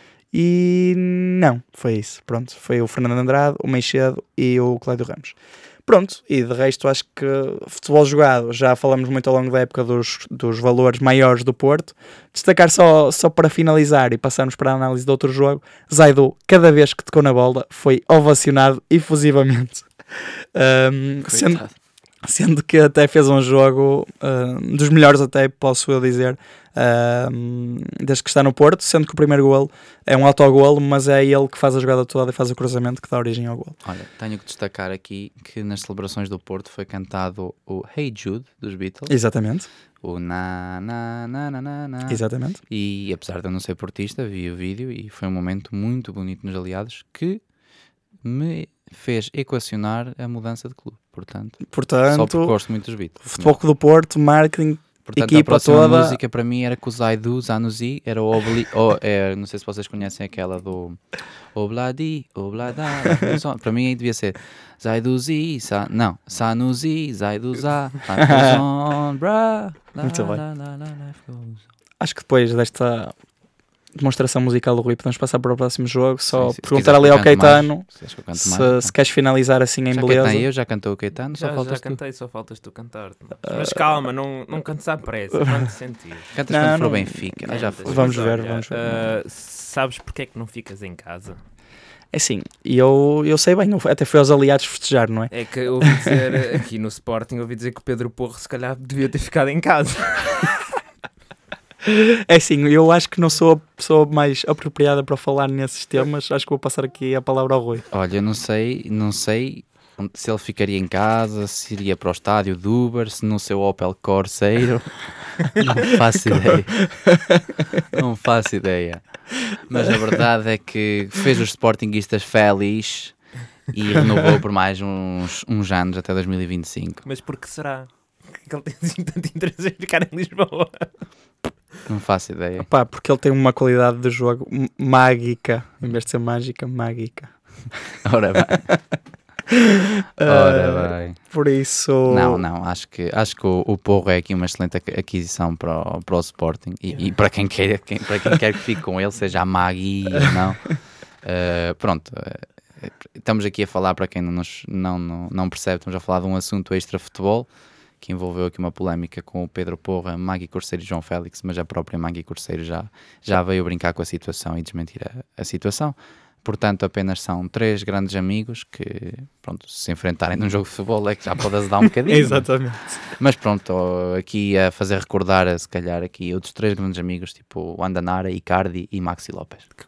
E não, foi isso. Pronto, foi o Fernando Andrade, o Meixedo e o Cláudio Ramos. Pronto, e de resto acho que futebol jogado, já falamos muito ao longo da época dos, dos valores maiores do Porto. Destacar só, só para finalizar e passarmos para a análise de outro jogo, Zaidu, cada vez que tocou na bola, foi ovacionado efusivamente. Um, sendo, Coitado. sendo que até fez um jogo ah, dos melhores até posso eu dizer ah, desde que está no Porto sendo que o primeiro golo é um autogolo mas é ele que faz a jogada toda e faz o cruzamento que dá origem ao golo Olha, tenho que destacar aqui que nas celebrações do Porto foi cantado o Hey Jude dos Beatles, exatamente, o na na na na na Ah. na. exatamente E apesar de eu não ser portista, vi o vídeo e foi um momento muito bonito nos aliados que me fez equacionar a mudança de clube. Portanto, só porque portanto gosto muito dos Beatles. futebol Clube do Porto, marketing Portanto, Equipa a próxima toda. música para mim era com o Zaidu, Zanuzi, era o Obli... o- é, não sei se vocês conhecem aquela do Obladi, Oblada. só- Para mim aí devia ser Zaiduzi, Sa... não, Sanuzi, Zaiduzá, Life goes on, brá. Lá, Muito bem. lá, lá, lá, life goes on. acho que depois desta demonstração musical do Rui podemos passar para o próximo jogo Sim, só se- se perguntar quiseres que ali eu ao cante mais, Caetano se quiseres que eu cante se, mais. se queres finalizar assim em já beleza cantei eu, já cantou o Caetano, só já, faltas já tu. cantei, só faltas tu cantar. Mas calma, não, não cantes à pressa, não sentir. Cantas Não, quando for não. Benfica. Ah, já Cantas, foi. Vamos mas ver, olha, vamos ver. ah, sabes porque é que não ficas em casa? é assim, e eu, eu sei bem eu até fui aos aliados festejar, não é? É que eu ouvi dizer, aqui no Sporting, ouvi dizer que o Pedro Porro se calhar devia ter ficado em casa. É assim, eu acho que não sou a pessoa mais apropriada para falar nesses temas. Acho que vou passar aqui a palavra ao Rui. Olha, eu não sei, não sei onde- se ele ficaria em casa, se iria para o estádio de Uber, se no seu Opel Corseiro. Não faço ideia. Não faço ideia. Mas a verdade é que fez os Sportingistas felizes e renovou por mais uns, uns anos até 2025. Mas por que será que ele tem assim tanto interesse em ficar em Lisboa? Não faço ideia. Pá, porque ele tem uma qualidade de jogo m- mágica. Em vez de ser mágica, mágica. Ora bem. Ora bem. Ah, Por isso. Não, não, acho que, acho que o, o Porro é aqui uma excelente aqu- aquisição para o, para o Sporting e, e para, quem quer, quem- para quem quer que fique com ele, seja a Magui ou não. Eh, pronto, eh, estamos aqui a falar para quem não, nos- não, não, não percebe, estamos a falar de um assunto extra-futebol que envolveu aqui uma polémica com o Pedro Porra, Magui Corceiro e João Félix, mas a própria Magui Corceiro já, já veio brincar com a situação e desmentir a, a situação. Portanto, apenas são três grandes amigos que, pronto, se enfrentarem num jogo de futebol é que já pode azedar um bocadinho. Exatamente. Mas pronto, ó, aqui a fazer recordar, se calhar, aqui outros três grandes amigos, tipo o Andanara, Icardi e Maxi Lopes.